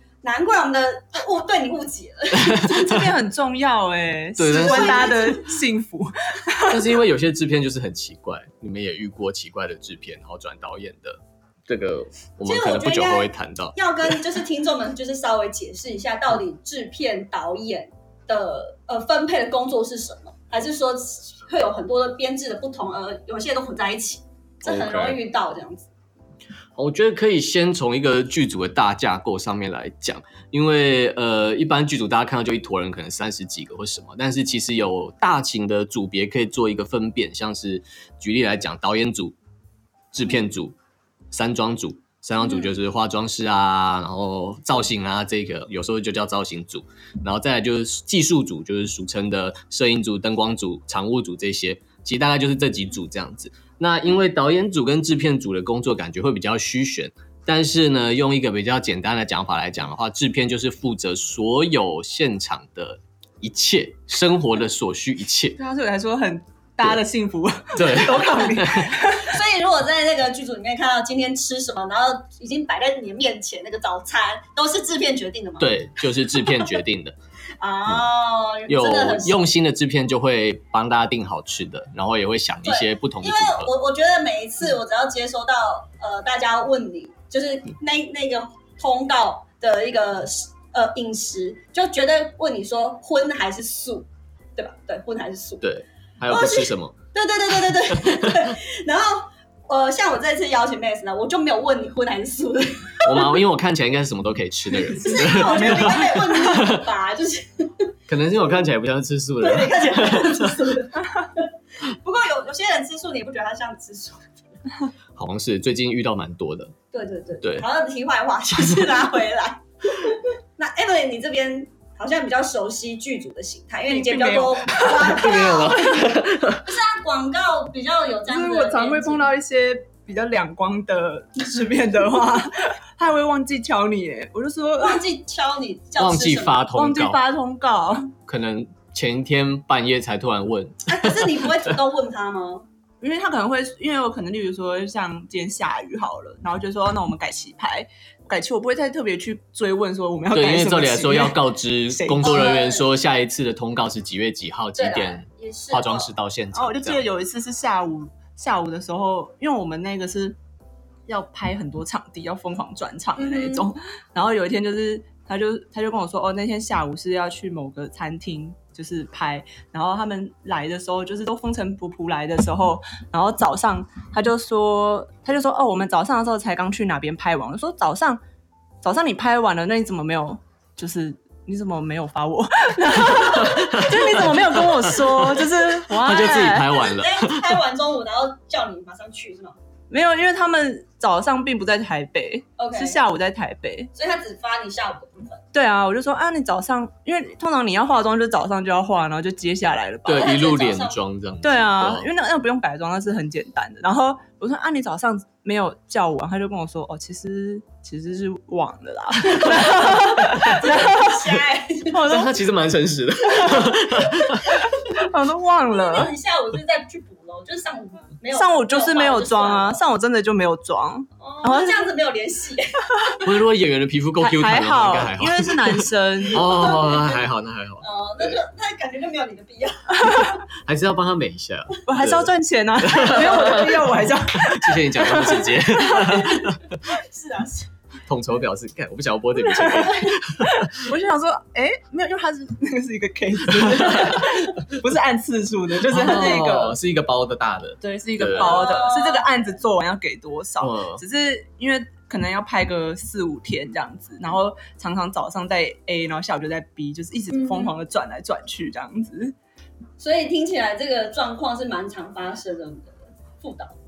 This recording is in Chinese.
难怪我们的误对你误解了。 这边很重要哎、对事但是关大家的幸福。但是因为有些制片就是很奇怪，你们也遇过奇怪的制片，然后转导演的，这个我其们实可我能不觉久得后会谈到。要跟就是听众们就是稍微解释一下，到底制片导演的呃分配的工作是什么，还是说会有很多的编制的不同，而有些都混在一起，哦这很容易遇到这样子。我觉得可以先从一个剧组的大架构上面来讲，因为呃，一般剧组大家看到就一坨人，可能三十几个或什么，但是其实有大型的组别可以做一个分辨，像是举例来讲，导演组、制片组、三妆组，三妆组就是化妆师啊，然后造型啊，这个有时候就叫造型组，然后再来就是技术组，就是俗称的摄影组、灯光组、场务组这些，其实大概就是这几组这样子。那因为导演组跟制片组的工作感觉会比较虚悬，但是呢，用一个比较简单的讲法来讲的话，制片就是负责所有现场的一切生活的所需一切。 对啊，所以我才说很大家的幸福对， 都靠你。所以如果在那个剧组里面看到今天吃什么，然后已经摆在你的面前那个早餐，都是制片决定的吗？，对，就是制片决定的。哦，有真的很辛苦用心的制片就会帮大家订好吃的，然后也会想一些不同的因组为合。我我觉得每一次我只要接收到呃大家问你，就是那那个通告的一个呃饮食，就绝对问你说荤还是素，对吧？对，荤还是素？对，还有不吃什么？对对对对对对对。然后呃，像我这次邀请 Max 呢，我就没有问你荤还是素的，我嘛，因为我看起来应该是什么都可以吃的人，就是因为我觉得你应该被问你吧，就是可能是因为我看起来不像吃素的对人对，。看起来不吃素的。 不过有有些人吃素，你也不觉得他像吃素？好像是最近遇到蛮多的。对对对对好像题外话，就是拿回来。 那 Evelyn，你这边 好像比较熟悉剧组的形态，因为你接比较多广告，没有了，那啊广告比较有这样所子以的。我常会碰到一些比较两光的吃面的话， 他还会忘记敲你耶，我就说忘记敲你叫忘吃记什么发 通忘记告，发通告，可能前一天半夜才突然问，啊，可是你不会主动问他吗？因为他可能会，因为我可能例如说像今天下雨好了，然后就说那我们改棋牌，改棋我不会再特别去追问说我们要对，改因为什照么理来棋说要告知 谁啊工作人员说下一次的通告是几月几 号几对啦点，也是化妆师到现然场。哦后我就记这得样有一次是下午下午的时候，因为我们那个是要拍很多场地，要疯狂转场的嗯那嗯一种。然后有一天就是，他就他就跟我说，哦，那天下午是要去某个餐厅。就是拍，然后他们来的时候，就是都风尘仆仆来的时候，然后早上他就说，他就说，哦，我们早上的时候才刚去哪边拍完，我说早上早上你拍完了，那你怎么没有就是你怎么没有发我？ 就是你怎么没有跟我说？就是他他就自己拍完这了，样拍哎完中午，然后叫你马上去是吗没有，因为他们早上并不在台北？OK，是，下午在台北。所以他只发你下午的部 分。对啊，我就说啊，你早上，因为通常你要化妆就早上就要化，然后就接下来了吧？对，一路早脸上妆这样子。对啊，因对为那个那个不用改装，那是很简单的。然后我说啊，你早上没有叫我，他就跟我说哦，其实其实是忘了啦。 下来，我但说他其实蛮诚 实的，我都忘了那，你下午是再去补喽，就是上午没有，上午就是没有妆啊，上上午真的就没有妆，哦，然后那这样子没有联系，不是如果演员的皮肤够还 Q 弹还的话，应好该还，好因。为是男生。 哦，那还好，那还好，哦，那就那感觉就没有你的必要。还是要帮他美一下。我还是要赚钱啊， 没有我的必要，我还是要。谢谢你讲那么直接， 是啊，是统筹表示，看我不想要播这个节目。我就想说，哎、没有，因为它是那个是一个 case，不 是按次数的， 就是它是一个、哦是一个包的大的，对，是一个包的，对是这个案子做完要给多少，啊嗯只是因为可能要拍个四五天这样子，然后常常早上在 A，然后下午就在 B，就是一直疯狂的转来转去这样 子。 所以听起来这个状况是蛮常发生的。我们的副导，